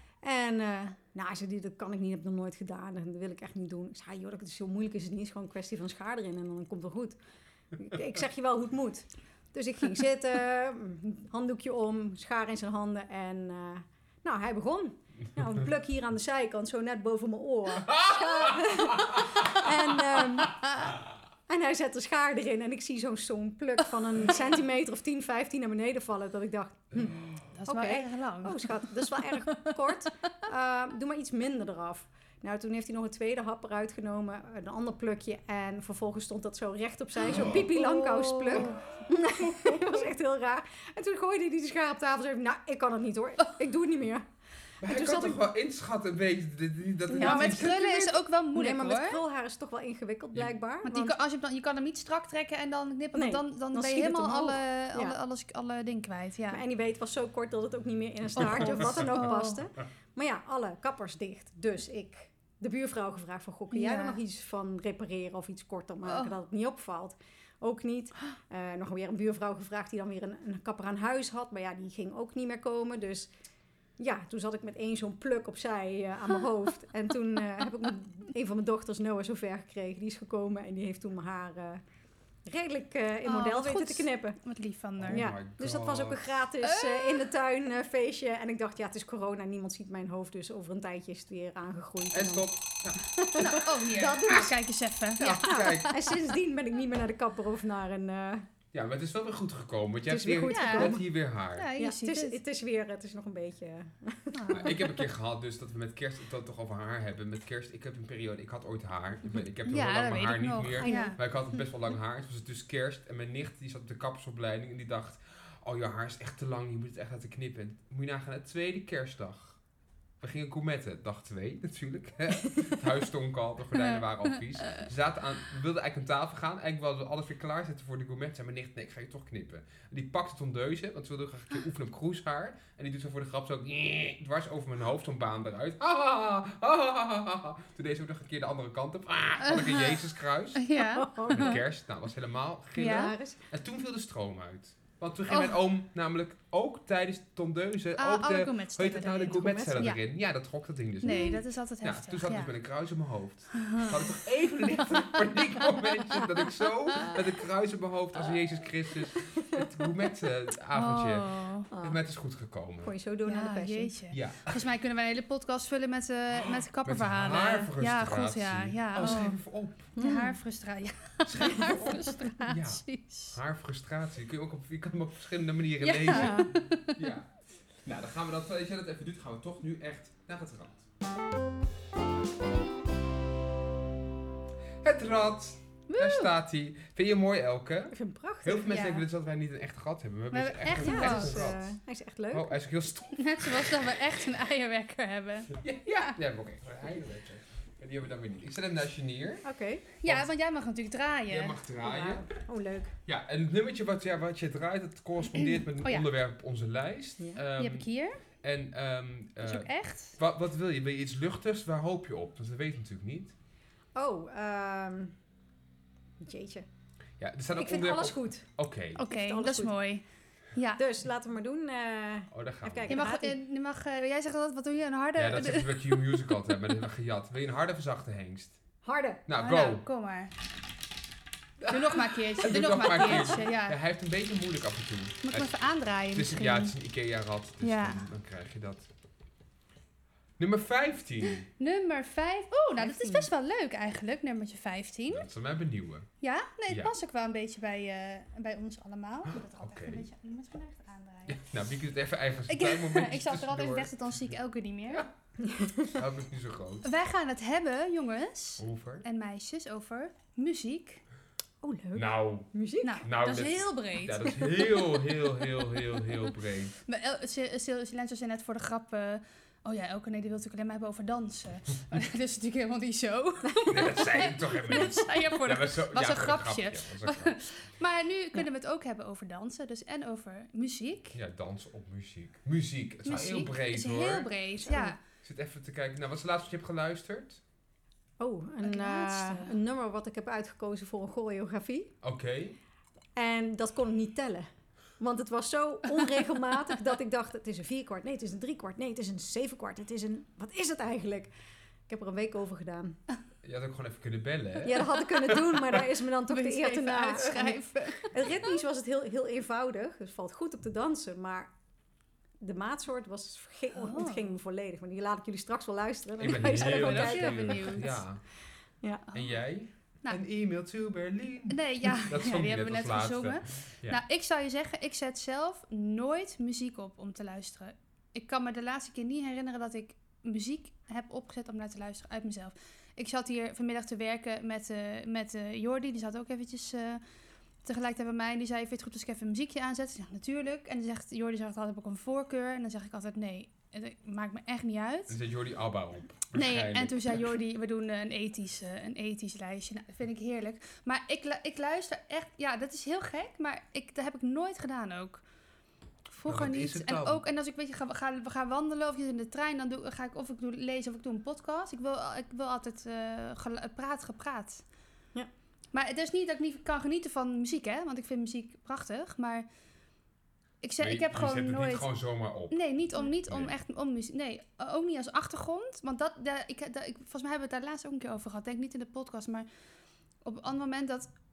En eh, nou, ze die, dat kan ik niet, heb ik nog nooit gedaan. En dat wil ik echt niet doen. Ik zei, joh, dat is zo moeilijk is het niet. Het is gewoon een kwestie van schaar erin en dan komt het goed. ik, ik zeg je wel hoe het moet. Dus ik ging zitten, handdoekje om, schaar in zijn handen. En eh, nou, hij begon. Nou, een pluk hier aan de zijkant, zo net boven mijn oor. Schaar. en, ehm, en hij zet de schaar erin. En ik zie zo'n zo'n pluk van een centimeter of 10, 15 naar beneden vallen. Dat ik dacht, Dat is Oké. wel erg lang. Oh, schat, dat is wel erg kort. Eh, doe maar iets minder eraf. Nou, toen heeft hij nog een tweede hap eruit genomen, een ander plukje. En vervolgens stond dat zo recht opzij, Oh. zo'n Pipi Langkous pluk. dat was echt heel raar. En toen gooide hij die schaar op tafel en zei, nou, ik kan het niet hoor. Ik doe het niet meer. Maar hij toen kan zat toch ik- wel inschatten, weet je, dat het Ja, niet maar met iets- krullen is ook wel moeilijk, nee, maar hoor. met krulhaar is het toch wel ingewikkeld, blijkbaar. Want Want die kan, als je, hem dan, je kan hem niet strak trekken en dan knippen, want Nee, dan, dan, ben dan je schiet het helemaal alle, omhoog. alle, Ja. alles, alle ding kwijt. Ja. Maar anyway, het was zo kort dat het ook niet meer in een staartje of wat dan ook Oh. paste. Maar ja, alle kappers dicht. Dus ik de buurvrouw gevraagd van, goh, kun jij Ja. er nog iets van repareren of iets korter maken Oh. dat het niet opvalt? Ook niet. Eh, nog weer een buurvrouw gevraagd die dan weer een, een kapper aan huis had. Maar ja, die ging ook niet meer komen. Dus ja, toen zat ik met één zo'n pluk opzij eh, aan mijn hoofd. En toen eh, heb ik mijn- een van mijn dochters, Noah, zover gekregen. Die is gekomen en die heeft toen mijn haar eh, redelijk eh, in Oh, model wat weten goed. te knippen. Wat lief van haar. Oh Ja, my dus dat was ook een God. gratis eh, in de tuin eh, feestje. En ik dacht, ja, het is corona, niemand ziet mijn hoofd, dus over een tijdje is het weer aangegroeid. En dan- stop. Nou, oh, hier. Dat Ah, kijk eens even. Ja, kijk. En sindsdien ben ik niet meer naar de kapper of naar een... eh, Ja, maar het is wel weer goed gekomen, want jij Het hebt is weer hier, goed Ja. je gekomen. hebt hier weer haar. Ja, je ja, het, ziet is, het. het is weer, het is nog een beetje... eh, Ah. Maar ik heb een keer gehad, dus dat we met kerst het toch over haar hebben. Met kerst, ik heb een periode, ik had ooit haar. Ik, ben- ik heb heel Ja, lang dat mijn weet haar ik niet nog. meer. Ja. Maar ik had best wel lang haar. Het was dus kerst en mijn nicht die zat op de kappersopleiding en die dacht... Oh, je haar is echt te lang, je moet het echt laten knippen. En Moet je nagaan, de tweede kerstdag. We gingen gourmetten, dag twee natuurlijk. het huis stonk al, de gordijnen waren al vies. Ze zaten aan, we wilden eigenlijk aan tafel gaan. Eigenlijk wilden we alles weer klaarzetten voor de gourmet. Zei mijn nicht, nee, ik ga je toch knippen. En die pakte tondeuze, want ze wilde graag een keer oefenen op kroeshaar. En die doet zo voor de grap zo dwars over mijn hoofd zo'n baan eruit. Ah, ah, ah, ah, ah. Toen deed ze ook nog een keer de andere kant op. Ah, had ik een Jezuskruis. Oh. Ja. Met kerst, nou, was helemaal gillen. Ja. Laris. En toen viel de stroom uit. Want toen ging Oh. mijn oom namelijk ook tijdens tondeuze Ah, ook alle de... gourmets Hoe heet zitten dat nou, de erin. gourmetcellen Ja. erin? Ja, dat trok dat ding dus Nee, niet. dat is altijd Ja, heftig. toen zat ja. ik met een kruis op mijn hoofd. Had ik toch even een licht paniekmomentje dat ik zo met een kruis op mijn hoofd als Jezus Christus het gourmet-avondje... Oh. Ah, Het met is goed gekomen. kon je zo door naar de Ja, passion. jeetje. Ja, Volgens mij kunnen wij een hele podcast vullen met, eh met kapperverhalen. Oh, Met haarfrustratie. ja, goed, ja. ja oh, oh. schrijf even op. Hmm. De haarfrustratie. Schrijf Ja, even op. haarfrustraties. Haarfrustratie. Kun je, ook op, je kan hem op verschillende manieren Ja. lezen. Ja. Nou, dan gaan we dat, als jij dat even doet, gaan we toch nu echt naar het rad. Het rad. Daar staat hij. Vind je hem mooi, Elke? Ik vind hem prachtig. Heel veel mensen Ja. denken dus dat wij niet een echt gat hebben. We hebben, We dus hebben echt echt een een echt Dus, een eh, rat. hij is echt leuk. Oh, hij is ook heel stom. Net zoals dat we echt een eierwekker hebben. Ja, ja. we hebben ook echt een eierwekker. Maar die hebben we dan weer niet. Ik zet hem naar Genier. Oké. Ja, Want- want jij mag natuurlijk draaien. Jij mag draaien. Oh, leuk. Ja, en het nummertje wat, ja, wat je draait, dat correspondeert met een Oh ja. onderwerp op onze lijst. Ja. Die Die Ehm, heb ik hier. En ehm, Dat is eh, ook echt. wat, wat wil je? Wil je iets luchtigs? Waar hoop je op? Want dat weet je natuurlijk niet. Oh, ehm, Oh, jeetje. Ja, er staan ook Ik vind onderwerpen alles goed. op- Oké. Oké, Heeft alles dat is goed. mooi. Ja. Dus laten we maar doen. eh, Oh, daar gaan we. Even kijken. Je mag, Raad-ie. eh, je mag, eh, jij zegt altijd, wat doe je? Een harde... Ja, dat de- is wat je musical hebben, maar dat hebben we gejat. Wil je een harde of een zachte hengst? harde. Nou, Oh, go. nou, kom maar. Doe nog maar een keertje. Doe nog maar een keertje, ja. Ja, hij heeft een beetje moeilijk af en toe. Moet ik Hij- hem even aandraaien Het is, misschien? ja, het is een Ikea-rad, dus Ja. dan, dan krijg je dat. Nummer 15. Nummer 5. Oeh, nou dat is 15. best wel leuk eigenlijk, nummertje 15. Dat zal mij benieuwen. Ja? Nee, Ja. het past ook wel een beetje bij, eh, bij ons allemaal. Ik moet het er altijd Oké. een beetje, je moet het gewoon echt aandraaien. Ja, nou, wie kunt het even eigen Ik, klein momentje ik zal het er altijd tussendoor. weg, want dan zie ik elke niet meer. Ja. Hou ik nu zo groot. Wij gaan het hebben, jongens Over. en meisjes, over muziek. Oh, leuk. Nou, Muziek. Nou, Nou, dat is dat- heel breed. ja, dat is heel, heel, heel, heel, heel breed. Maar El- Sil- Sil- Silenzo zei net voor de grap... eh, oh ja, Elke nee, die wil natuurlijk alleen maar hebben over dansen. Maar dat is natuurlijk helemaal niet zo. Nee, dat zei ik toch even Dat niet. zei je voor de Ja, maar zo- was ja, een voor grapje. ja, was een grapje. Maar nu kunnen we het ook hebben over dansen, dus en over muziek. Ja, dansen op muziek. Muziek. Het is wel muziek heel breed is hoor. heel breed, Zo. ja. Ik zit even te kijken. Nou, wat is het laatste wat je hebt geluisterd? Oh, een, Het eh, laatste. een nummer wat ik heb uitgekozen voor een choreografie. Oké. En dat kon ik niet tellen. Want het was zo onregelmatig dat ik dacht... het is een vierkwart, nee, het is een driekwart, nee, het is een zevenkwart. Het is een... Wat is het eigenlijk? Ik heb er een week over gedaan. Je had ook gewoon even kunnen bellen, hè? Ja, dat had ik kunnen doen, maar daar is me dan toch Moet de je eer even te na. uitschrijven. Het ritmisch was het heel, heel eenvoudig. Dus valt goed op te dansen, maar... De maatsoort was, verge- Oh. ontging me volledig. Maar die laat ik jullie straks wel luisteren. Ik ben Dan ga je zelf heel, wel benieuwd. kijken. kijken. benieuwd. Ja. Ja. En jij? Nou. Een e-mail to Berlin. Nee, ja, Dat ja die zong je hebben we net net als laatste. gezongen. Ja. Nou, ik zou je zeggen, ik zet zelf nooit muziek op om te luisteren. Ik kan me de laatste keer niet herinneren dat ik muziek heb opgezet om naar te luisteren uit mezelf. Ik zat hier vanmiddag te werken met, eh, met eh, Jordi, die zat ook eventjes eh, tegelijkertijd bij mij. En die zei, vind je het goed als ik even een muziekje aanzet? Ik zeg, natuurlijk. En die zegt, Jordi zegt altijd, heb ik een voorkeur? En dan zeg ik altijd, nee, het maakt me echt niet uit. Dan zet Jordi Abba op. Nee, waarschijnlijk. en toen zei Jordi, we doen eh, een ethisch, eh, een ethisch lijstje. Nou, dat vind ik heerlijk. Maar ik, lu- ik luister echt, ja, dat is heel gek, maar ik, dat heb ik nooit gedaan ook. Vroeger Maar Nou, wat is niet. het En, dan? ook, en als ik weet je, ga, ga, we gaan wandelen of je zit in de trein, dan doe, ga ik of ik doe lezen of ik doe een podcast. Ik wil, al- ik wil altijd eh, gelu- praat, gepraat. Ja. Maar het is niet dat ik niet kan genieten van muziek, hè? Want ik vind muziek prachtig, maar ik, zeg, Nee, ik heb je gewoon zet het nooit... niet gewoon zomaar op. Nee, niet om, niet om Nee. echt om muziek. Nee, eh, ook niet als achtergrond. Want dat, daar, ik, daar- ik, volgens mij hebben we het daar laatst ook een keer over gehad. Denk niet in de podcast, maar op een ander moment dat...